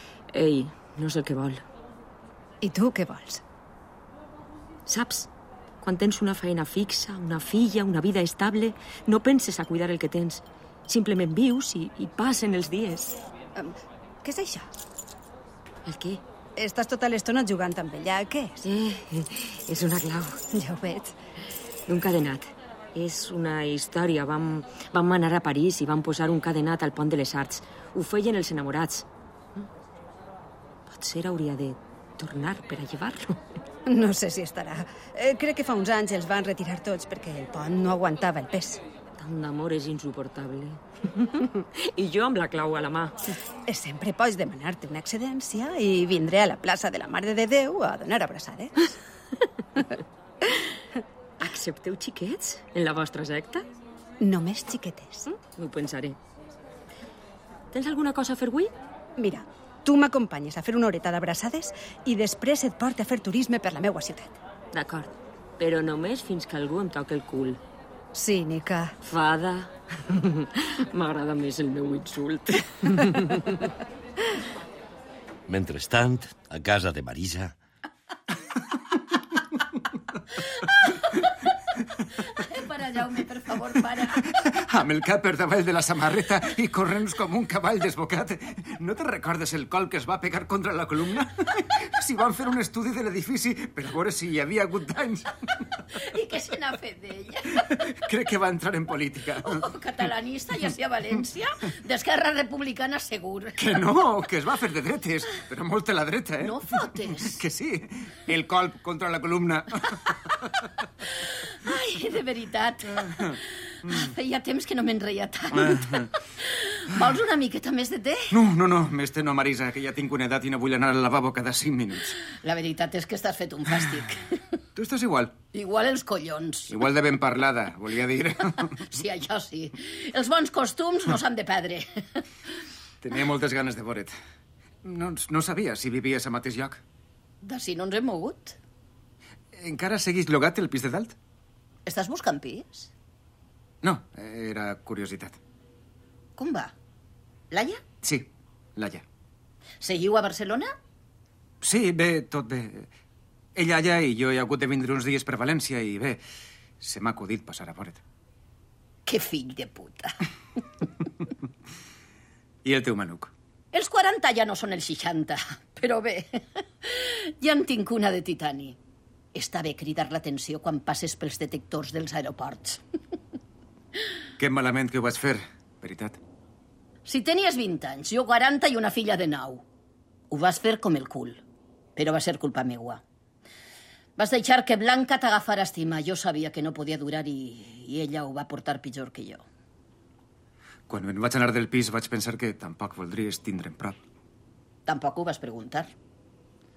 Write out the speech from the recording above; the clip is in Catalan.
Ei, no sé el que vol. I tu què vols? Saps? Quan tens una feina fixa, una filla, una vida estable, no penses a cuidar el que tens. Simplement vius i, i passen els dies. Um, què és això? El què? Estàs tota l'estona jugant amb ella. Què és? Eh, és una clau. Ja ho veig. d'un cadenat. És una història. Vam, vam anar a París i vam posar un cadenat al pont de les Arts. Ho feien els enamorats. Mm? Potser hauria de tornar per a llevar-lo. No sé si estarà. Eh, crec que fa uns anys els van retirar tots perquè el pont no aguantava el pes. Tant d'amor és insuportable. I jo amb la clau a la mà. Eh, Sempre pots demanar-te una excedència i vindré a la plaça de la Mare de Déu a donar abraçades. Accepteu xiquets en la vostra secta? Només xiquetes. Mm? Ho pensaré. Tens alguna cosa a fer avui? Mira, tu m'acompanyes a fer una horeta d'abraçades i després et porte a fer turisme per la meua ciutat. D'acord. Però només fins que algú em toqui el cul. Cínica. Fada. M'agrada més el meu insult. Mentrestant, a casa de Marisa... Para, Jaume, Eh, per favor, para. Amb el cap per davall de la samarreta i corrents com un cavall desbocat. No te recordes el col que es va pegar contra la columna? Si van fer un estudi de l'edifici per veure si hi havia hagut danys. I què se n'ha fet d'ella? Crec que va entrar en política. Oh, catalanista, ja sigui a València, d'Esquerra Republicana segur. Que no, que es va fer de dretes, però molt a la dreta, eh? No fotes. Que sí, el colp contra la columna. Ai, de veritat. Feia temps que no me'n reia tant. Vols una miqueta més de te? No, no, no, més no, Marisa, que ja tinc una edat i no vull anar al lavabo cada cinc minuts. La veritat és que estàs fet un fàstic. Tu estàs igual, Igual els collons. igual de ben parlada, volia dir. Sí, això sí. Els bons costums no s'han de perdre. Tenia moltes ganes de veure't. No, no sabia si vivies al mateix lloc. De si no ens hem mogut. Encara seguís llogat el pis de dalt? Estàs buscant pis? No, era curiositat. Com va? Laia? Sí, Laia. Seguiu a Barcelona? Sí, bé, tot bé. Ella allà i jo he hagut de vindre uns dies per València i bé, Se m'ha acudit passar a Boret. Que fill de puta. I el teu manuc? Els 40 ja no són els 60, però bé, ja en tinc una de titani. Està bé cridar l'atenció quan passes pels detectors dels aeroports. Que malament que ho vaig fer, veritat. Si tenies 20 anys, jo 40 i una filla de 9. Ho vas fer com el cul, però va ser culpa meua. Vas deixar que Blanca t'agafara estima. Jo sabia que no podia durar i, i ella ho va portar pitjor que jo. Quan me'n vaig anar del pis vaig pensar que tampoc voldries tindre'm prop. Tampoc ho vas preguntar.